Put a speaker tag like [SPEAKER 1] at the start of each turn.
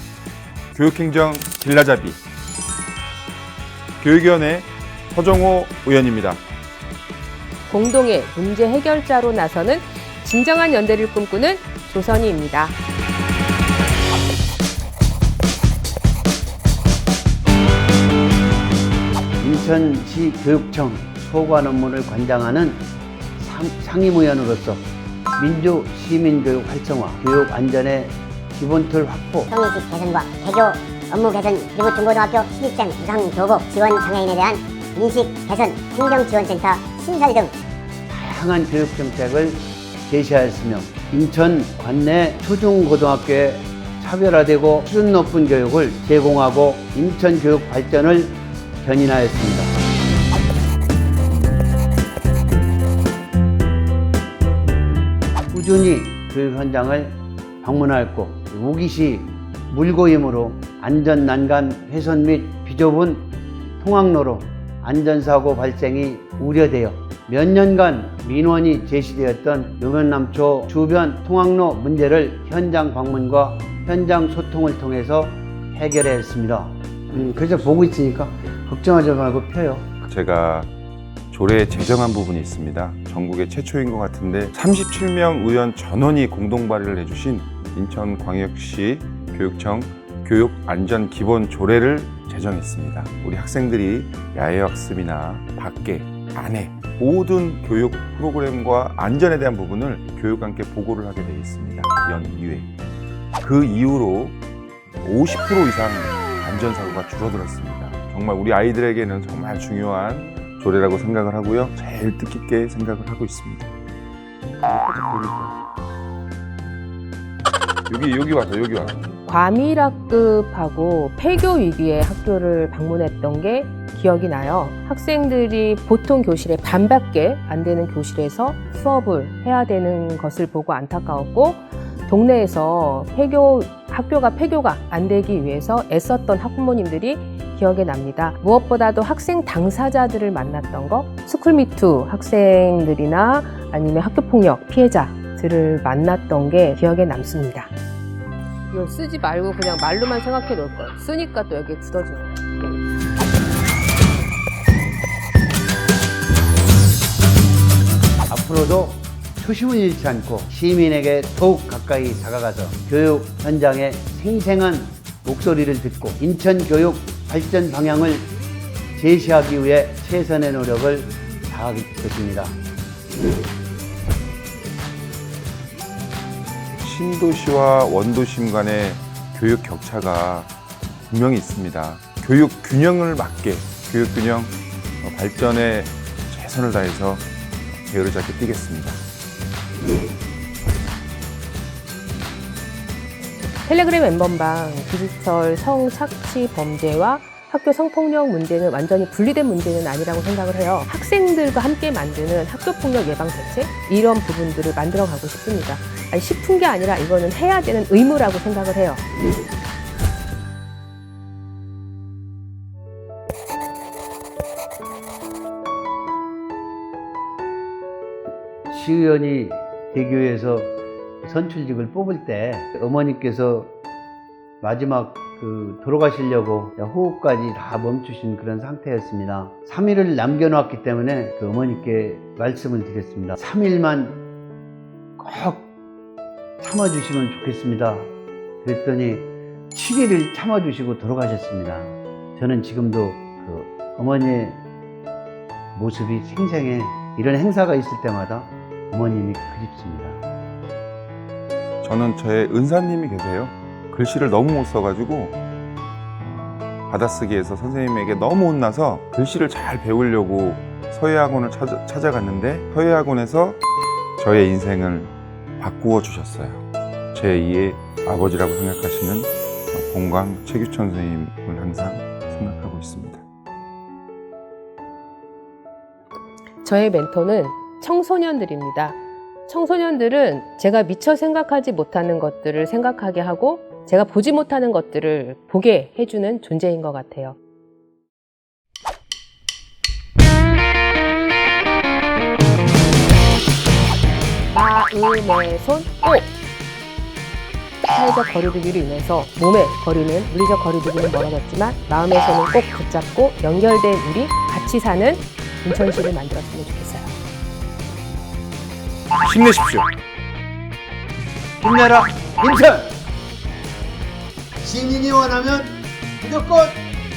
[SPEAKER 1] 교육행정 길라잡이 교육위원회 서정호 의원입니다.
[SPEAKER 2] 공동의 문제 해결자로 나서는 진정한 연대를 꿈꾸는 조선희입니다.
[SPEAKER 3] 인천시 교육청 소관 업무를 관장하는 상, 상임위원으로서 민주 시민교육 활성화, 교육 안전의 기본틀 확보,
[SPEAKER 4] 성인식 개선과 개교 업무 개선 그리고 중고등학교 신입생 이상 교복 지원 장애인에 대한 인식 개선 행정 지원센터 신설 등
[SPEAKER 3] 다양한 교육 정책을 제시하였으며 인천 관내 초중고등학교에 차별화되고 수준 높은 교육을 제공하고 인천 교육 발전을 견인하였습니다. 꾸준히 교육 현장을 방문하였고 우기시 물고임으로 안전 난간 훼손 및 비좁은 통학로로 안전사고 발생이 우려되어 몇 년간 민원이 제시되었던 용현남초 주변 통학로 문제를 현장 방문과 현장 소통을 통해서 해결했습니다. 음, 그래서 보고 있으니까 걱정하지 말고 펴요.
[SPEAKER 1] 제가 조례에 제정한 부분이 있습니다. 전국의 최초인 것 같은데 37명 의원 전원이 공동 발의를 해주신 인천광역시 교육청 교육안전기본 조례를 제정했습니다. 우리 학생들이 야외 학습이나 밖에 안에 모든 교육 프로그램과 안전에 대한 부분을 교육감께 보고를 하게 되어 있습니다. 연 2회. 그 이후로 50% 이상 안전사고가 줄어들었습니다. 정말 우리 아이들에게는 정말 중요한 조례라고 생각을 하고요. 제일 뜻깊게 생각을 하고 있습니다. 여기 여기 와서 여기 와서
[SPEAKER 2] 과밀학급하고 폐교 위기의 학교를 방문했던 게 기억이 나요. 학생들이 보통 교실에 반밖에 안 되는 교실에서 수업을 해야 되는 것을 보고 안타까웠고 동네에서 폐교 학교가 폐교가 안 되기 위해서 애썼던 학부모님들이 기억에 납니다. 무엇보다도 학생 당사자들을 만났던 거, 스쿨미투 학생들이나 아니면 학교폭력 피해자들을 만났던 게 기억에 남습니다. 이걸 쓰지 말고 그냥 말로만 생각해 놓을 걸. 쓰니까 또 여기에 굳어지는 거예요.
[SPEAKER 3] 앞으로도 초심을 잃지 않고 시민에게 더욱 가까이 다가가서 교육 현장의 생생한 목소리를 듣고 인천 교육 발전 방향을 제시하기 위해 최선의 노력을 다할 것입니다.
[SPEAKER 1] 신도시와 원도심 간의 교육 격차가 분명히 있습니다. 교육 균형을 맞게 교육 균형 어, 발전에 최선을 다해서 게으르지 않게 뛰겠습니다.
[SPEAKER 2] 텔레그램 멤버방 디지털 성착취 범죄와 학교 성폭력 문제는 완전히 분리된 문제는 아니라고 생각을 해요. 학생들과 함께 만드는 학교폭력 예방 대책 이런 부분들을 만들어 가고 싶습니다. 아니 싶은 게 아니라 이거는 해야 되는 의무라고 생각을 해요.
[SPEAKER 3] 시의원이 대교에서 선출직을 뽑을 때 어머니께서 마지막 그 돌아가시려고 호흡까지 다 멈추신 그런 상태였습니다. 3일을 남겨놓았기 때문에 그 어머니께 말씀을 드렸습니다. 3일만 꼭 참아주시면 좋겠습니다. 그랬더니 7일을 참아주시고 돌아가셨습니다. 저는 지금도 그 어머니의 모습이 생생해 이런 행사가 있을 때마다 어머님이 그립습니다.
[SPEAKER 1] 저는 저의 은사님이 계세요. 글씨를 너무 못 써가지고 받아쓰기에서 선생님에게 너무 혼나서 글씨를 잘 배우려고 서예학원을 찾아, 찾아갔는데 서예학원에서 저의 인생을 바꾸어 주셨어요. 제 2의 아버지라고 생각하시는 본광 최규천 선생님을 항상 생각하고 있습니다.
[SPEAKER 2] 저의 멘토는 청소년들입니다. 청소년들은 제가 미처 생각하지 못하는 것들을 생각하게 하고 제가 보지 못하는 것들을 보게 해주는 존재인 것 같아요. 마음의 손, 꼭! 사회적 거리두기로 인해서 몸의 거리는, 물리적 거리두기는 멀어졌지만 마음의 손은 꼭 붙잡고 연결된 우리 같이 사는 인천시를 만들었으면 좋겠어요.
[SPEAKER 1] 힘내십시오.
[SPEAKER 3] 힘내라, 인천! 신인이 원하면 무조건